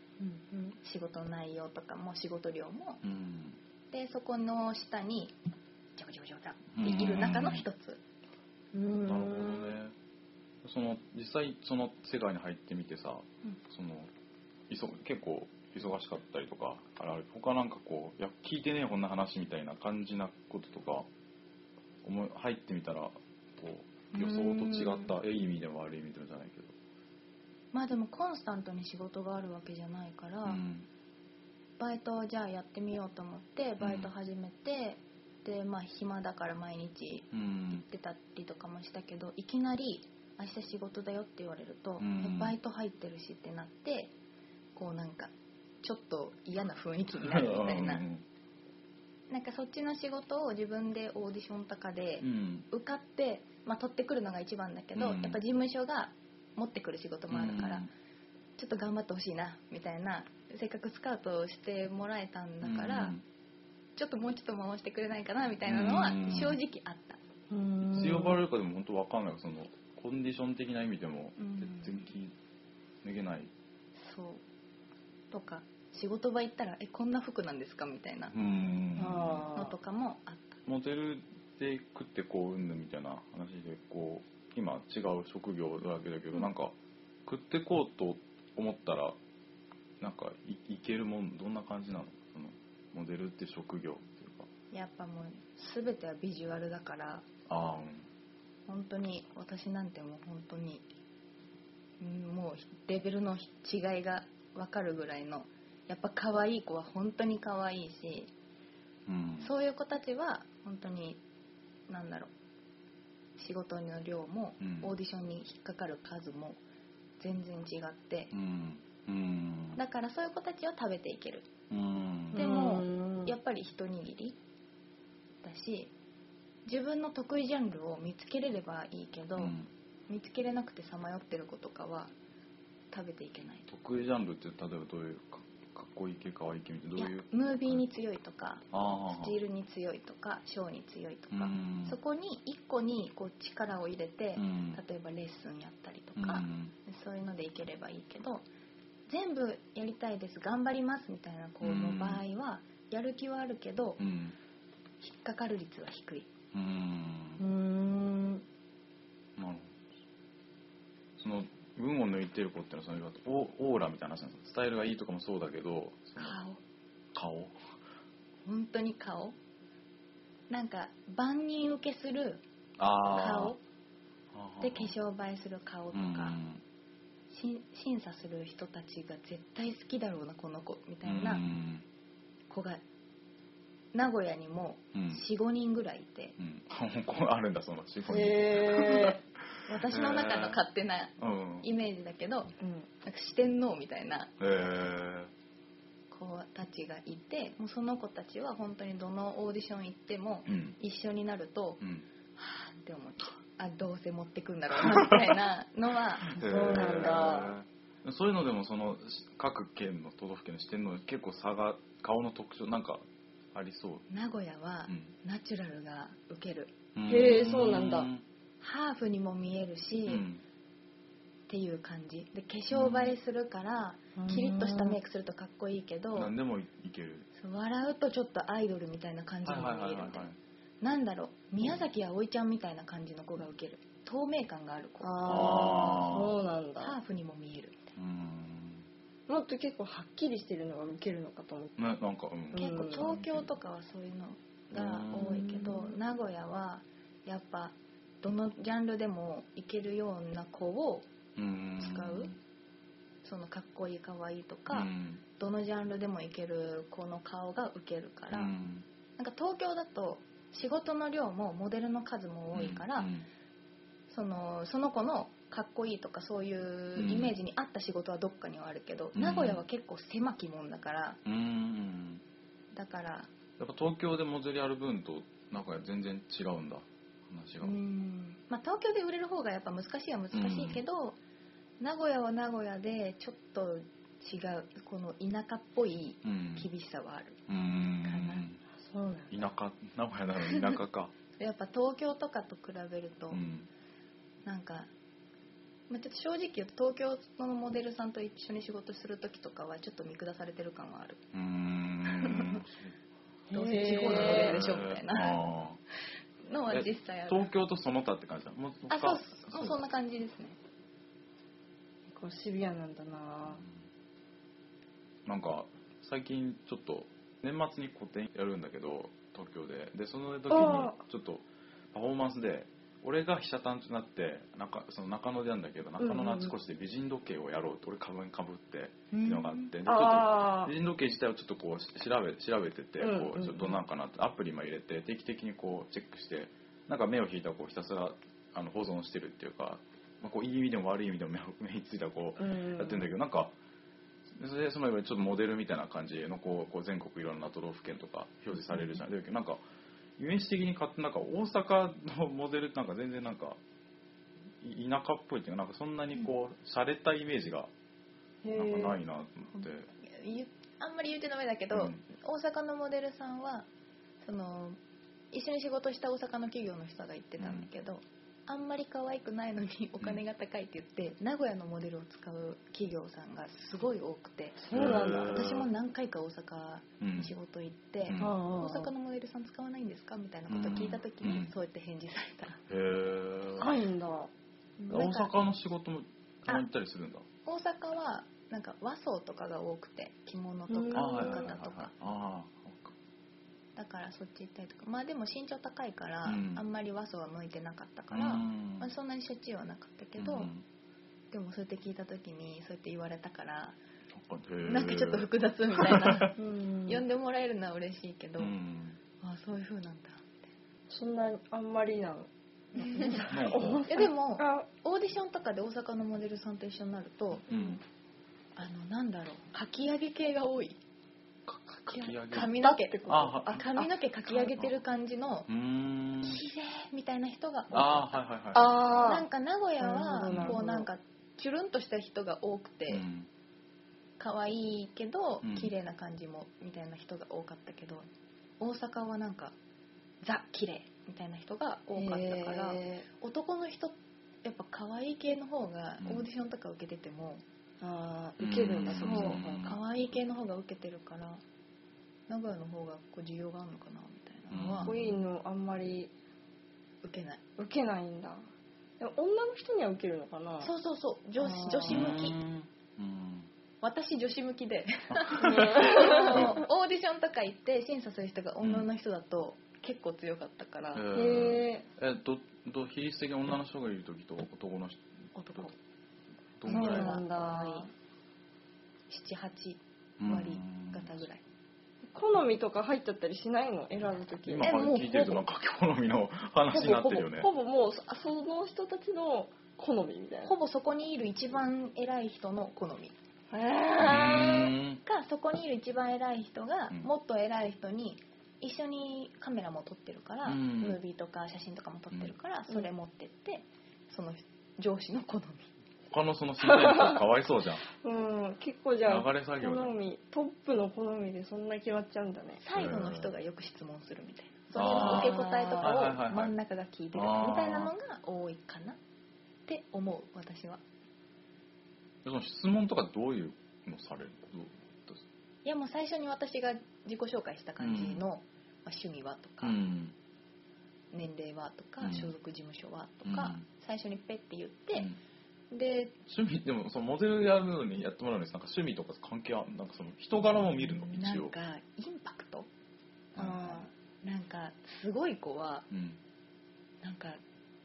うん仕事の内容とかも仕事量もうんでそこの下にジョブジョブジョブジョブっている中の一つ、うんうなるほどんねその実際その世界に入ってみてさ、うんそのいそ結構忙しかったりとかあれあれ他なんかこういや聞いてねえこんな話みたいな感じなこととか思い入ってみたらこう予想と違ったえいい意味でも悪い意味でもじゃないけど、まあでもコンスタントに仕事があるわけじゃないから、うんバイトをじゃあやってみようと思ってバイト始めて、でまあ暇だから毎日うん出たりとかもしたけどいきなり「明日仕事だよ」って言われると、うんえバイト入ってるしってなってこうなんかちょっと嫌な雰囲気になるみたい な、うんなんかそっちの仕事を自分でオーディションとかでうん受かって、まあ、取ってくるのが一番だけど、うんやっぱ事務所が持ってくる仕事もあるから、うんちょっと頑張ってほしいなみたいなせっかくスカウトをしてもらえたんだから、ちょっともうちょっと回してくれないかなみたいなのはうん正直あった。うん強がられるかでも本当わかんないそのコンディション的な意味でもうん全然気抜けない、そうとか仕事場行ったら「えこんな服なんですか?」みたいなうんのあとかもあっモデルで食ってこううんぬみたいな話でこう今違う職業だらけだけど、うんなんか食ってこうと思ったらなんかいいけるもんどんな感じなのそのモデルって職業っていうかたやっぱもう全てはビジュアルだからああ本当に私なんてもう本当にうんもうレベルの違いが分かるぐらいのやっぱ可愛い子は本当に可愛いしうんそういう子たちは本当になんだろう仕事の量もうんオーディションに引っかかる数も全然違ってうんうんだからそういう子たちは食べていけるうんーでもうんやっぱり一握りだし自分の得意ジャンルを見つけれればいいけど、うん見つけれなくてさまよってる子とかは食べていけない得意ジャンルって例えばどういうかかっこいい系かわいい系みたいないどやういうムービーに強いとかああスチールに強いとかショーに強いとか、うんそこに一個にこう力を入れて、うん例えばレッスンやったりとうんか、そういうのでいければいいけど全部やりたいです頑張りますみたいな子の場合は、やる気はあるけどうん引っかかる率は低い。うんうーんなるほどその群を抜いてる子っていうのはその要はオオーラみたいな話なんですかスタイルがいいとかもそうだけどその顔顔本当に顔なんか万人受けするあ顔ーで化粧映えする顔とうんか、し審査する人たちが絶対好きだろうなこの子みたいなうん子が名古屋にもうん45人ぐらいいてうん、 こうあるんだその四五人、へえ私の中の勝手なうんイメージだけどなんかうん四天王みたいなえー、子たちがいてもうその子たちは本当にどのオーディション行ってもうん一緒になるとうんはーって思ってあどうせ持ってくんだろうなみたいなの はそうなんだえーそういうのでもそのし各県の都道府県の視点の結構差が顔の特徴なんかありそう名古屋はうんナチュラルがウケるうへーそうなんだうんハーフにも見えるし、っていう感じで化粧映えするから、うんキリッとしたメイクするとかっこいいけど何でもいけるそう笑うとちょっとアイドルみたいな感じにも見えるみたいな、なんだろう宮崎あおいちゃんみたいな感じの子がウケる透明感がある子ハあああーそうなんーだフにも見えるみたいうんもっと結構はっきりしてるのがウケるのかと思ってねなんかうんなうん結構東京とかはそういうのが多いけどうん名古屋はやっぱどのジャンルでもいけるような子をうん使うそのかっこいいかわいいとか、うんどのジャンルでもいける子の顔がウケるから、うんなんか東京だと仕事の量もモデルの数も多いから、うんそのその子のかっこいいとかそういうイメージに合った仕事はどっかにはあるけど、うん名古屋は結構狭きもんだからうんうんだからやっぱ東京でモデルやる分となんか全然違うんだ話うがん、まあ、東京で売れる方がやっぱ難しいは難しいけど、名古屋は名古屋でちょっと違うこの田舎っぽいうん厳しさはある、うんそうなんだ田舎名古屋なのに田舎かやっぱ東京とかと比べると、うんなんか、まあ、ちょっと正直言うと東京のモデルさんと一緒に仕事する時とかはちょっと見下されてる感はあるうん どうせ地方のモデルでしょみたいなあのは実際あーる東京とその他って感じだもうあそうっす他もうそんな感じですね結構シビアなんだななんか最近ちょっと年末に個展やるんだけど東京ででその時にあちょっとパフォーマンスで俺が被写体となって中その中野でなんだけど中野のあちこちで美人時計をやろうって俺かぶかぶってっていうのがあってでちょっとあ美人時計自体をちょっとこうし調べ調べててうんこうんううんちょっとどんなんかなってアプリも入れて定期的にこうチェックしてなんか目を引いたらこうひたすらあの保存してるっていうか、まあ、こういい意味でも悪い意味でも目を 目についたこうあうんやってんだけどなんかそれでそのいわゆるちょっとモデルみたいな感じのこうこう全国いろんな都道府県とか表示されるじゃんだけどなんかイメージ的に勝手になんか大阪のモデルってなんか全然なんかい田舎っぽいっていうかなんかそんなにこう洒落たイメージがへなんーかないなと思って。言うあんまり言うてダメだけど、うん大阪のモデルさんはその一緒に仕事した大阪の企業の人が言ってたんだけど、あんまり可愛くないのに お金が高いって言って、名古屋のモデルを使う企業さんがすごい多くてそうなんだへー私も何回か大うん阪に仕事行って、うん大大阪のモデルさん使わないんですかみたいなことを聞いた時に、うんそうやって返事された、へーないんだ大なんか阪の仕事もたまに行ったりするんだ大阪はなんか和装とかが多くて着物とかうんあー浴衣とかあだからそっち行ったりとかまあでも身長高いから、うんあんまり和装は向いてなかったーから、うんまあ、そんなにしょっちゅうはなかったけど、うんうんでもそうやって聞いた時にそうやって言われたから、なんかへーなんかちょっと複雑みたい なうん呼んでもらえるのは嬉しいけど、うんああそういう風 なんだそんなあんまりなのなんか大いやでも阪オーディションとかで大阪のモデルさんと一緒になるとうんあのなんだろうかき上げ系が多いかかき上げ髪の毛あはあ髪の毛かき上げてる感じのうー ん綺麗みたいな人が多かったあーはいはいはいあなんか名古屋るほどななはるほこどうなんかチュルンとした人が多くうてん可愛いけどうん綺麗な感じもみたいな人が多かったけど大阪はなんかザ綺麗みたいな人が多かったからへ男の人やっぱ可愛い系の方がうんオーディションとか受けててもーあー受けるんだうんそもそもうん可愛い系の方が受けてるから名古屋の方がこう需要があるのかなみたいなのうかはっこいいのあんまり受けない受けないんだでも女の人には受けるのかなそうそうそう女あ子ー女子向うきんうん私女子向きでね オーディションとか行って審査する人が女の人だと結構強かったかへら、ーへえどど比率的に女の人がいる時と男の人男どえどそうんぐらいなんだ78うん割方ぐらい好みとか入っちゃったりしないの選ぶとき今えもう聞いてるとなんか好みの話になってるよねほぼほぼほぼもうそその人たちの好みみたいなほぼそこにいる一番偉い人の好みうへーんかそこにいる一番偉い人がうんもっと偉い人に一緒にカメラも撮ってるから、うんムービーとか写真とかも撮ってるから、うんそれ持ってってその上司の好み他のその審査員とかわいそうじゃんーうん結構じゃあ流れ作業だ好みトップの好みでそんな決まっちゃうんだね最後の人がよく質問するみたいなその受け答えとあーはいはいはいかはいを真ん中が聞いてるみあーたいなのが多いかなって思う私はその質問とかどういうのされるのいやもう最初に私が自己紹介した感じの、まあ趣味はとか、ん年齢はとか、うん所属事務所はとか、うん最初にペッて言うって、んで趣味でもそのモデルやるのにやってもらうのになんか趣味とか関係あんなんかその人柄も見るの一な応んかインパクトあなんかすごい子はうんなんか